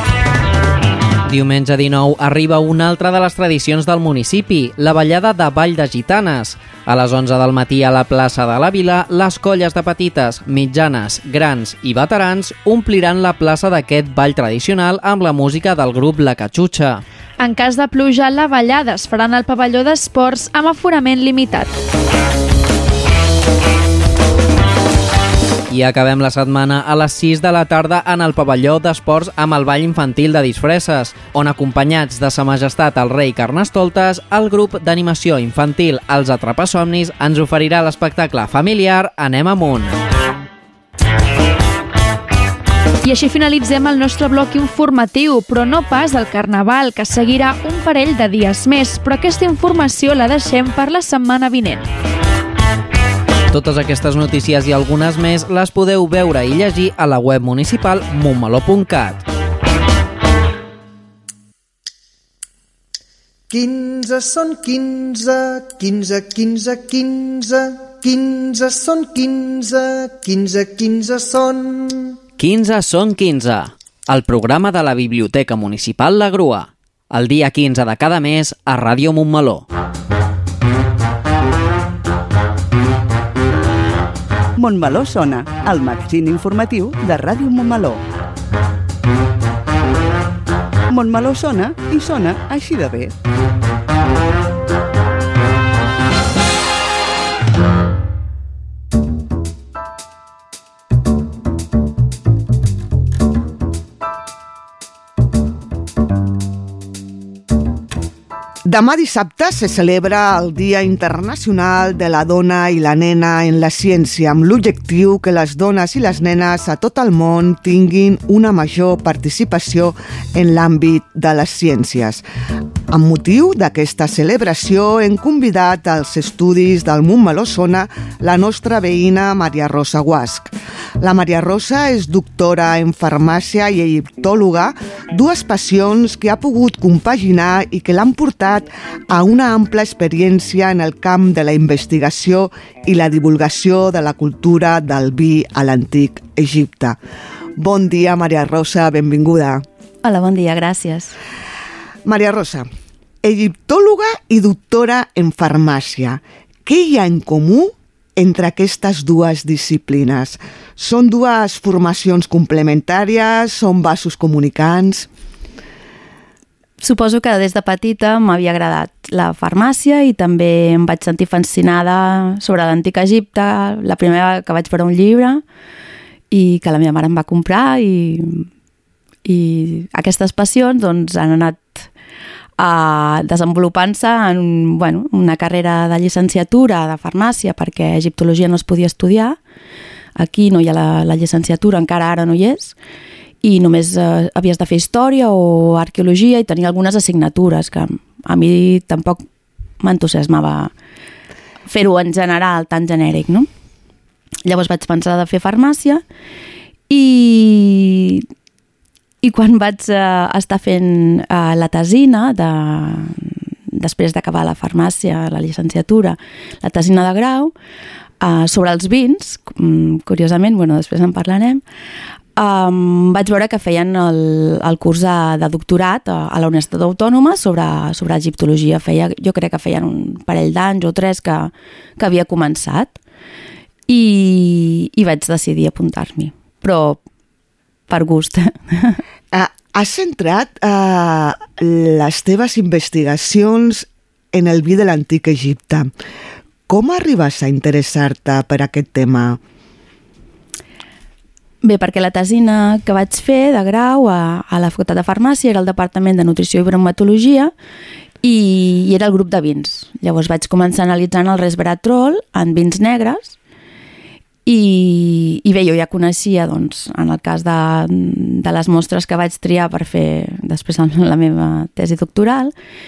Diumenge 19 arriba una altra de les tradicions del municipi, la ballada de Vall de Gitanes. A les 11 del matí a la plaça de la Vila, les colles de petites, mitjanes, grans i veterans ompliran la plaça d'aquest ball tradicional amb la música del grup La Catxutxa. En cas de pluja, la ballada es faran al pavelló d'esports amb aforament limitat. I acabem la setmana a les 6 de la tarda en el pavelló d'esports amb el ball infantil de disfresses, on acompanyats de Sa Majestat el rei Carnestoltes, el grup d'animació infantil Els Atrapasomnis ens oferirà l'espectacle familiar Anem amunt. I així finalitzem el nostre bloc informatiu, però no pas el Carnaval, que seguirà un parell de dies més, però aquesta informació la deixem per la setmana vinent. Totes aquestes notícies i algunes més les podeu veure i llegir a la web municipal montmeló.cat. 15 són 15, 15, 15, 15, 15 són 15, 15, 15 són... 15 són 15, el programa de la Biblioteca Municipal La Grua, el dia 15 de cada mes a Ràdio Montmeló. Montmeló sona, el magazín informatiu de Ràdio Montmeló. Montmeló sona i sona així de bé. Demà dissabte se celebra el Dia Internacional de la Dona i la Nena en la Ciència, amb l'objectiu que les dones i les nenes a tot el món tinguin una major participació en l'àmbit de les ciències. Amb motiu d'aquesta celebració hem convidat als estudis del Montmeló Sona la nostra veïna Maria Rosa Guasc. La Maria Rosa és doctora en farmàcia i egiptòloga, dues passions que ha pogut compaginar i que l'han portat a una ampla experiència en el camp de la investigació i la divulgació de la cultura del vi a l'antic Egipte. Bon dia, Maria Rosa, benvinguda. Hola, bon dia, gràcies. Maria Rosa, egiptòloga i doctora en farmàcia. Què hi ha en comú entre aquestes dues disciplines? Són dues formacions complementàries? Són vasos comunicants? Suposo que des de petita m'havia agradat la farmàcia i també em vaig sentir fascinada sobre l'antic Egipte, la primera que vaig veure un llibre i que la meva mare em va comprar i, i aquestes passions doncs, han anat uh, desenvolupant-se en bueno, una carrera de llicenciatura de farmàcia perquè egiptologia no es podia estudiar aquí no hi ha la, la llicenciatura, encara ara no hi és i només eh, havies de fer història o arqueologia i tenia algunes assignatures que a mi tampoc m'entusiasmava fer-ho en general, tan genèric, no? Llavors vaig pensar de fer farmàcia i, i quan vaig eh, estar fent eh, la tesina de, després d'acabar la farmàcia, la llicenciatura, la tesina de grau, eh, sobre els vins, mm, curiosament, bueno, després en parlarem, um, vaig veure que feien el, el curs de, de doctorat a, a la Universitat Autònoma sobre, sobre egiptologia. Feia, jo crec que feien un parell d'anys o tres que, que havia començat i, i vaig decidir apuntar-m'hi, però per gust. Uh, has centrat uh, les teves investigacions en el vi de l'antic Egipte. Com arribes a interessar-te per aquest tema? Bé, perquè la tesina que vaig fer de grau a, a la Facultat de Farmàcia era el Departament de Nutrició i Bromatologia i, i era el grup de vins. Llavors vaig començar analitzant el resveratrol en vins negres i, i bé, jo ja coneixia, doncs, en el cas de, de les mostres que vaig triar per fer després la meva tesi doctoral,